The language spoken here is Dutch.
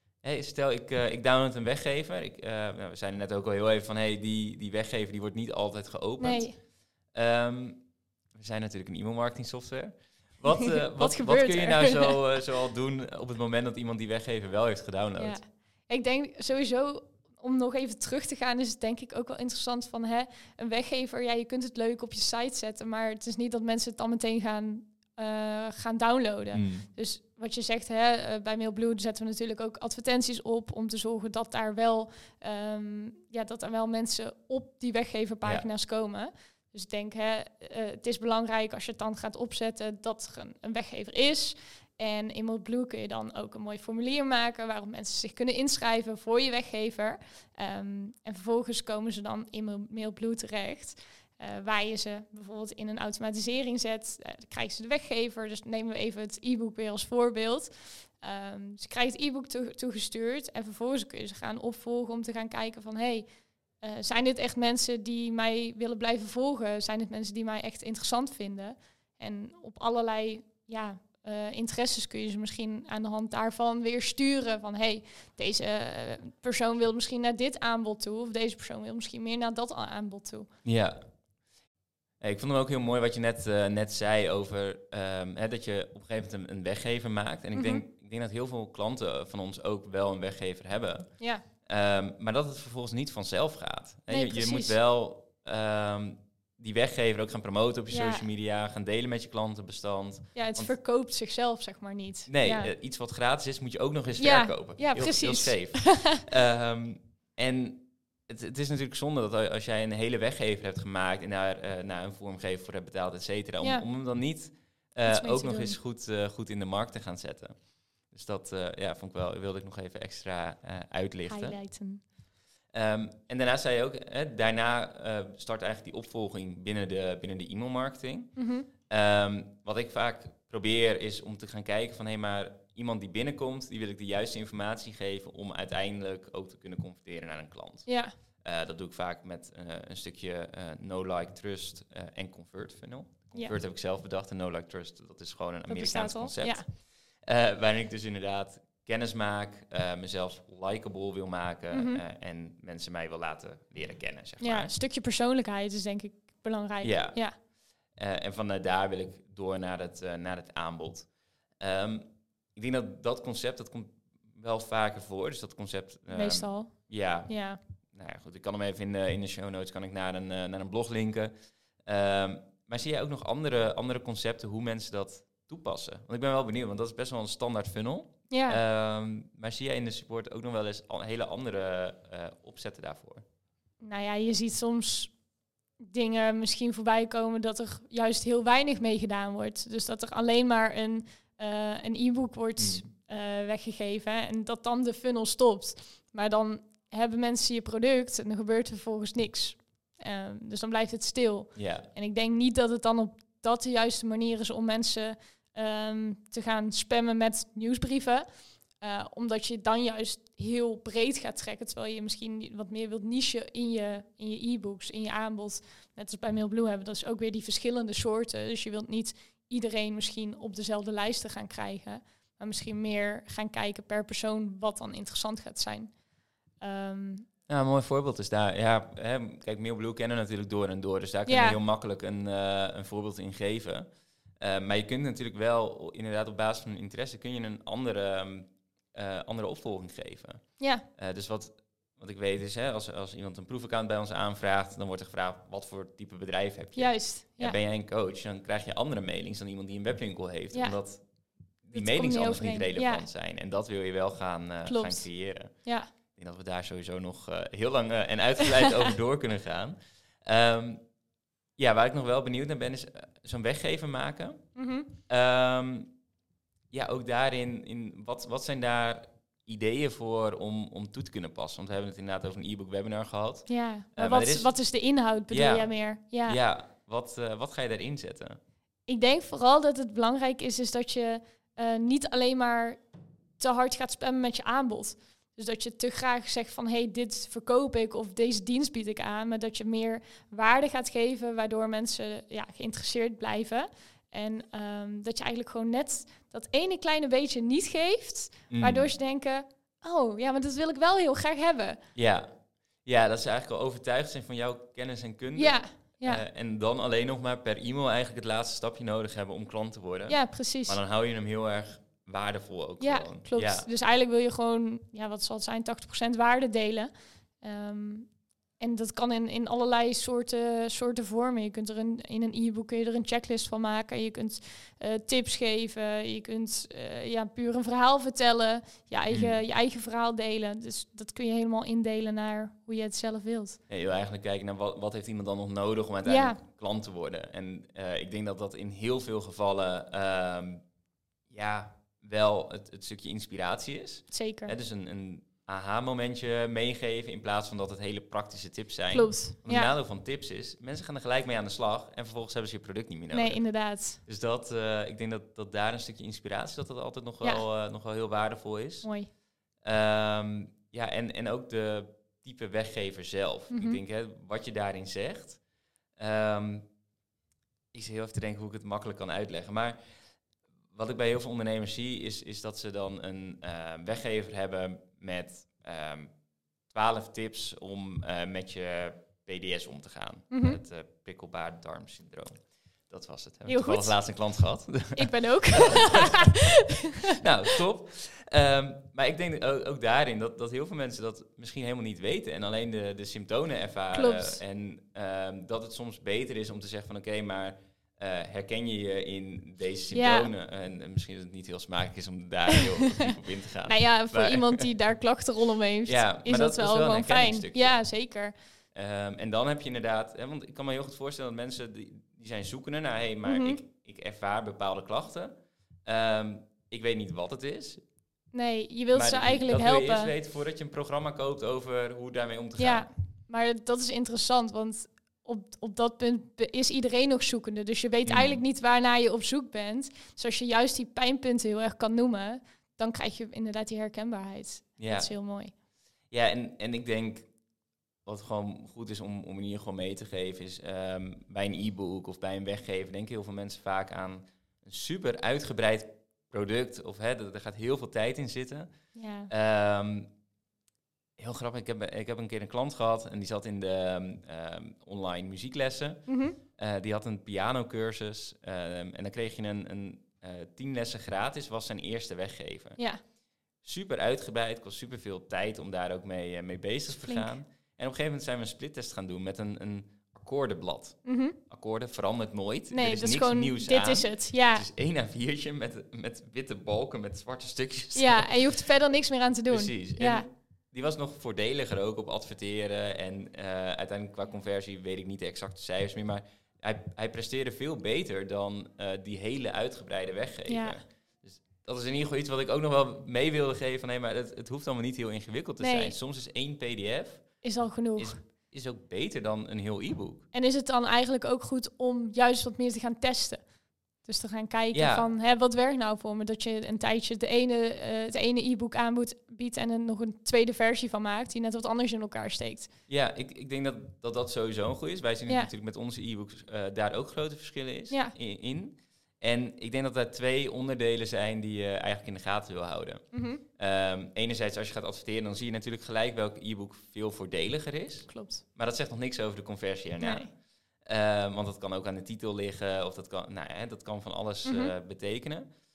Hey, stel, ik, uh, ik download een weggever. Ik, uh, nou, we zijn net ook al heel even van, hey, die, die weggever die wordt niet altijd geopend. Nee. Um, we zijn natuurlijk een e-mailmarketing software. Wat, uh, wat, wat, wat, kun je nou zo, zo al doen op het moment dat iemand die weggever wel heeft gedownload? Ja. Ik denk sowieso, om nog even terug te gaan, is het denk ik ook wel interessant van hè, een weggever. Ja, je kunt het leuk op je site zetten, maar het is niet dat mensen het dan meteen gaan uh, gaan downloaden. Mm. Dus wat je zegt, hè, uh, bij Mailblue zetten we natuurlijk ook advertenties op om te zorgen dat daar wel, um, ja, dat er wel mensen op die weggeverpagina's ja. komen. Dus ik denk, hè, uh, het is belangrijk als je het dan gaat opzetten dat er een, een weggever is. En in Mailblue kun je dan ook een mooi formulier maken waarop mensen zich kunnen inschrijven voor je weggever. Ehm, en vervolgens komen ze dan in Mailblue terecht. Uh, waar je ze bijvoorbeeld in een automatisering zet, uh, dan krijgen ze de weggever. Dus nemen we even het e-book weer als voorbeeld. Um, ze krijgen het e-book toegestuurd en vervolgens kun je ze gaan opvolgen om te gaan kijken van hey, uh, zijn dit echt mensen die mij willen blijven volgen? Zijn dit mensen die mij echt interessant vinden? En op allerlei ja, uh, interesses kun je ze misschien aan de hand daarvan weer sturen. Van hey, deze uh, persoon wil misschien naar dit aanbod toe. Of deze persoon wil misschien meer naar dat aanbod toe. Ja. Hey, ik vond hem ook heel mooi wat je net, uh, net zei over um, hè, dat je op een gegeven moment een, een weggever maakt. En ik, mm -hmm. denk, ik denk dat heel veel klanten van ons ook wel een weggever hebben. Ja. Um, maar dat het vervolgens niet vanzelf gaat. Nee, je, je, moet wel um, die weggever ook gaan promoten op je ja. social media, gaan delen met je klantenbestand. Ja, het Want, verkoopt zichzelf zeg maar niet. Nee, ja. uh, iets wat gratis is, moet je ook nog eens verkopen. Ja, heel, precies. Heel um, en het, het, is natuurlijk zonde dat als jij een hele weggever hebt gemaakt en daar uh, naar een vormgever voor hebt betaald, et cetera, om, om hem dan niet uh, ook nog doen. eens goed, goed in de markt te gaan zetten. Dus dat ja, vond ik wel, wilde ik nog even extra uitlichten. Highlighten. Um, en daarna zei je ook, hè, daarna uh, start eigenlijk die opvolging binnen de, binnen de e-mailmarketing. Mm -hmm. um, wat ik vaak probeer is om te gaan kijken van hé, hey, maar iemand die binnenkomt, die wil ik de juiste informatie geven om uiteindelijk ook te kunnen converteren naar een klant. Ja. Uh, dat doe ik vaak met uh, een stukje no like trust en convert funnel. Convert ja. heb ik zelf bedacht en no like trust, dat is gewoon een Amerikaans concept. Ja. waarin ik dus inderdaad kennis maak, uh, mezelf likable wil maken Mhm. uh, en mensen mij wil laten leren kennen. Zeg Ja, maar. een stukje persoonlijkheid is denk ik belangrijk. Ja. ja. Uh, en vanuit daar wil ik door naar het, naar het aanbod. Um, ik denk dat dat concept, dat komt wel vaker voor. Dus dat concept... um, Meestal. Ja, Ja. nou ja, goed. Ik kan hem even in de, in de show notes kan ik naar, een, naar een blog linken. Um, maar zie jij ook nog andere, andere concepten hoe mensen dat toepassen? Want ik ben wel benieuwd, want dat is best wel een standaard funnel. Ja. Um, maar zie jij in de support ook nog wel eens hele andere uh, opzetten daarvoor? Nou ja, je ziet soms dingen misschien voorbij komen dat er juist heel weinig mee gedaan wordt. Dus dat er alleen maar een, uh, een e-book wordt mm. uh, weggegeven en dat dan de funnel stopt. Maar dan hebben mensen je product en er gebeurt vervolgens niks. Uh, dus dan blijft het stil. Yeah. En ik denk niet dat het dan op dat de juiste manier is om mensen um, te gaan spammen met nieuwsbrieven. Uh, omdat je dan juist heel breed gaat trekken, terwijl je misschien wat meer wilt niche in je in je e-books, in je aanbod. Net als bij Mailblue hebben, dat is ook weer die verschillende soorten. Dus je wilt niet iedereen misschien op dezelfde lijsten gaan krijgen, maar misschien meer gaan kijken per persoon wat dan interessant gaat zijn. Um, ja, een mooi voorbeeld is daar. Ja, hè, kijk, Mailblue kennen natuurlijk door en door, dus daar kun je Ja. heel makkelijk een, uh, een voorbeeld in geven. Uh, maar je kunt natuurlijk wel, inderdaad op basis van een interesse, kun je een andere, um, uh, andere opvolging geven. Ja, Uh, dus wat, wat ik weet is, hè, als, als iemand een proefaccount bij ons aanvraagt, dan wordt er gevraagd, wat voor type bedrijf heb je? juist. Ja, Ja. Ben jij een coach, dan krijg je andere mailings dan iemand die een webwinkel heeft, Ja. omdat die mailings niet anders niet relevant zijn. En dat wil je wel gaan, gaan creëren. Ja, Ik denk dat we daar sowieso nog heel lang en uitgebreid over door kunnen gaan. Um, ja, waar ik nog wel benieuwd naar ben, is uh, zo'n weggever maken. Mhm. Um, ja, ook daarin, in, wat, wat zijn daar ideeën voor om, om toe te kunnen passen? Want we hebben het inderdaad over een e-book webinar gehad. ja. Maar maar wat, is- wat is de inhoud, bedoel Ja. jij meer? Ja, Ja. wat, uh, wat ga je daarin zetten? Ik denk vooral dat het belangrijk is, is dat je eh, niet alleen maar te hard gaat spammen met je aanbod. Dus dat je te graag zegt van, hey, dit verkoop ik of deze dienst bied ik aan. Maar dat je meer waarde gaat geven, waardoor mensen ja, geïnteresseerd blijven. En ehm, dat je eigenlijk gewoon net dat ene kleine beetje niet geeft, Mm. waardoor ze denken, oh ja, maar dat wil ik wel heel graag hebben. Ja. ja, dat ze eigenlijk al overtuigd zijn van jouw kennis en kunde. Ja, ja, Eh, en dan alleen nog maar per e-mail eigenlijk het laatste stapje nodig hebben om klant te worden. ja, precies. Maar dan hou je hem heel erg waardevol ook Ja, gewoon. klopt. Ja. Dus eigenlijk wil je gewoon, ja, wat zal het zijn, 80% waarde delen. Ehm, en dat kan in, in allerlei soorten, soorten vormen. Je kunt er een, in een e-book kun je er een checklist van maken. Je kunt eh, tips geven. Je kunt eh, ja, puur een verhaal vertellen. Je eigen, Mm. je eigen verhaal delen. Dus dat kun je helemaal indelen naar hoe je het zelf wilt. Ja, je wil eigenlijk kijken naar wat, wat heeft iemand dan nog nodig om uiteindelijk klant te worden. En eh, ik denk dat dat in heel veel gevallen, ehm, ja, wel het, het stukje inspiratie is. Zeker. Hè, dus een, een aha-momentje meegeven in plaats van dat het hele praktische tips zijn. Klopt. Want het Ja. nadeel van tips is, mensen gaan er gelijk mee aan de slag en vervolgens hebben ze je product niet meer nodig. Nee, inderdaad. Dus dat, eh, ik denk dat, dat daar een stukje inspiratie, dat dat altijd nog Ja. wel, eh, nog wel heel waardevol is. Mooi. Ehm, ja, en, en ook de type weggever zelf. Mhm. Ik denk, hè, wat je daarin zegt. ehm, ik zit heel even te denken hoe ik het makkelijk kan uitleggen. Maar wat ik bij heel veel ondernemers zie, is, is dat ze dan een eh, weggever hebben met ehm 12 tips om eh, met je PDS om te gaan. Mhm. Het uh, prikkelbaar darmsyndroom. Dat was het. Heb ik goed. laatst een klant gehad. Ik ben ook. nou, top. Ehm, maar ik denk ook, ook daarin dat, dat heel veel mensen dat misschien helemaal niet weten en alleen de, de symptomen ervaren. Klopt. En ehm, dat het soms beter is om te zeggen van oké, maar eh, herken je je in deze Ja. symptomen? En, en misschien dat het niet heel smakelijk is om daar heel op in te gaan. nou ja, voor Maar- iemand die daar klachten rondom heeft, Ja, is dat dat, is wel wel een gewoon fijn. Ja, zeker. Ehm, en dan heb je inderdaad, hè, want ik kan me heel goed voorstellen dat mensen die, die zijn zoekende naar, hé, hey, maar Mhm. ik, ik ervaar bepaalde klachten. Ehm, ik weet niet wat het is. Nee, je wilt maar ze eigenlijk dat wil je helpen. eerst weten voordat je een programma koopt over hoe daarmee om te gaan. Ja, maar dat is interessant, want op, op dat punt is iedereen nog zoekende. Dus je weet eigenlijk niet waarnaar je op zoek bent. Dus als je juist die pijnpunten heel erg kan noemen, dan krijg je inderdaad die herkenbaarheid. Ja, Dat is heel mooi. ja en, en ik denk wat gewoon goed is om, om in ieder geval mee te geven is ehm, bij een e-book of bij een weggever denken heel veel mensen vaak aan een super uitgebreid product of hè, er er gaat heel veel tijd in zitten. Ja. Ehm, heel grappig, ik heb, ik heb een keer een klant gehad en die zat in de ehm, ehm, online muzieklessen. Mhm. Eh, die had een pianocursus ehm, en dan kreeg je een, een eh, tien lessen gratis, was zijn eerste weggever. ja, Super uitgebreid, kost super veel tijd om daar ook mee, eh, mee bezig te gaan. En op een gegeven moment zijn we een splittest gaan doen met een, een akkoordenblad. Mhm. Akkoorden verandert nooit. nee, er is dat is gewoon, nieuws dit aan. is het. Ja. Het is één A4'tje met, met witte balken, met zwarte stukjes. ja, en je hoeft er verder niks meer aan te doen. Precies. Ja. En die was nog voordeliger ook op adverteren. En eh, uiteindelijk qua conversie weet ik niet de exacte cijfers meer. Maar hij, hij presteerde veel beter dan eh, die hele uitgebreide weggever. Ja. Dus dat is in ieder geval iets wat ik ook nog wel mee wilde geven. Van, nee, maar het, het hoeft allemaal niet heel ingewikkeld te Nee. zijn. Soms is één pdf Is al genoeg. is, is ook beter dan een heel e-book. En is het dan eigenlijk ook goed om juist wat meer te gaan testen? Dus te gaan kijken Ja. van, hè, wat werkt nou voor me? Dat je een tijdje de ene, eh, het ene e-book aanbiedt biedt en er nog een tweede versie van maakt, die net wat anders in elkaar steekt. Ja, ik, ik denk dat, dat dat sowieso een goed is. Wij zien Ja. natuurlijk met onze e-books eh, daar ook grote verschillen is, Ja. in, in. En ik denk dat er twee onderdelen zijn die je eigenlijk in de gaten wil houden. Mhm. Ehm, enerzijds, als je gaat adverteren, dan zie je natuurlijk gelijk welk e-book veel voordeliger is. Klopt. Maar dat zegt nog niks over de conversie erna. Nee. Ehm, want dat kan ook aan de titel liggen, of dat kan, nou ja, dat kan van alles Mhm. eh, betekenen.